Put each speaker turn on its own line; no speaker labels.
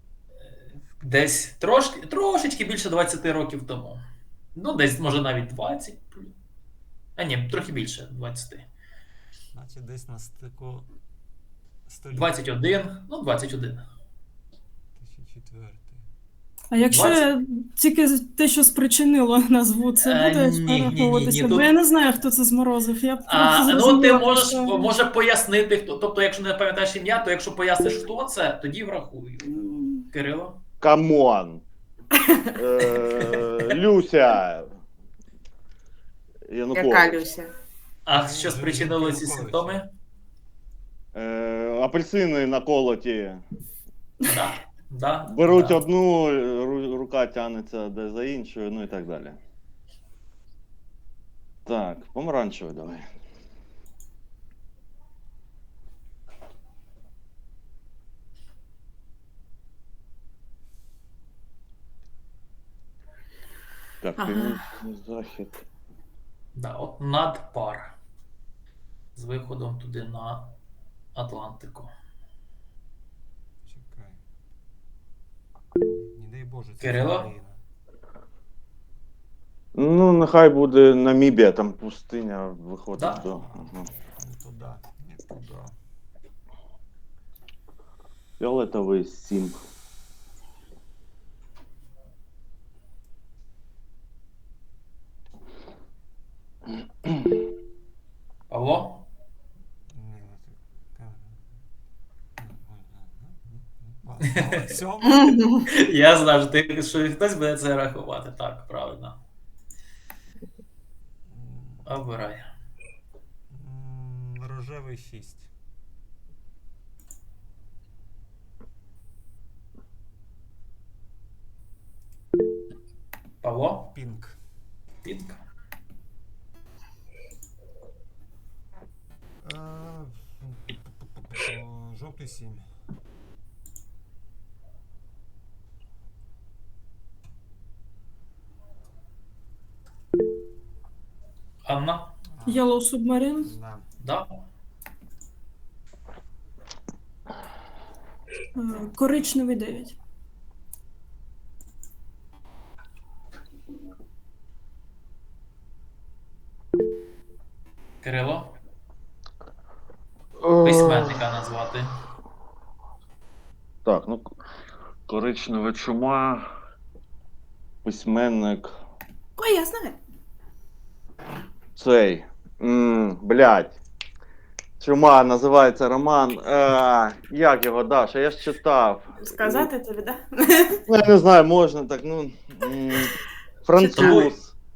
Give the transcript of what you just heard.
е, десь трошки, трошечки більше 20 років тому. Ну, десь, може, навіть 20. А ні, трохи більше 20.
Наче десь на стику століття.
21, ну 21.
2004.
А якщо я тільки те, що спричинило назву, це
Е,
буде
ні, ні, ні,
Бо я не знаю, хто це зморозив. Я
А, ну, ти можеш
що-
може пояснити, хто. Тобто, якщо не пам'ятаєш ім'я, то якщо поясниш, хто це, тоді врахую. Кирило?
Камон. Е, Люся.
Яка Люся?
А що спричинило ці симптоми?
Е, Апельсини наколоті.
Да. Да,
Беруть
да.
одну, ру- рука тягнеться де за іншою, ну і так далі. Так, помаранчевий давай. Так,
Ага.
північний захід.
Да, от надпар. З виходом туди на Атлантику.
Чекай. Не дай Боже, це
Кирило?
Україна.
Ну, нехай буде Намібія, там пустиня виходить
Да.
до. Ага.
Не туди, не туди.
Фіолетовий сім.
Павло?
Ні, ну це-
Я знаю, що хтось буде це рахувати. Так, правильно. Обирай.
Рожевий 6.
Павло?
Пінк.
Пінк.
Е, Жовтий 7.
Yellow Submarine.
Да.
Е, Коричневий 9.
Кирило? Письменника назвати.
Так, ну коричнева чума. Письменник.
Ой, я знаю.
Цей. М, блядь. Чума називається роман. А, як його, Даша? Я ж читав.
Сказати тобі, да?
Ну, я не знаю, можна так, ну. м, Француз.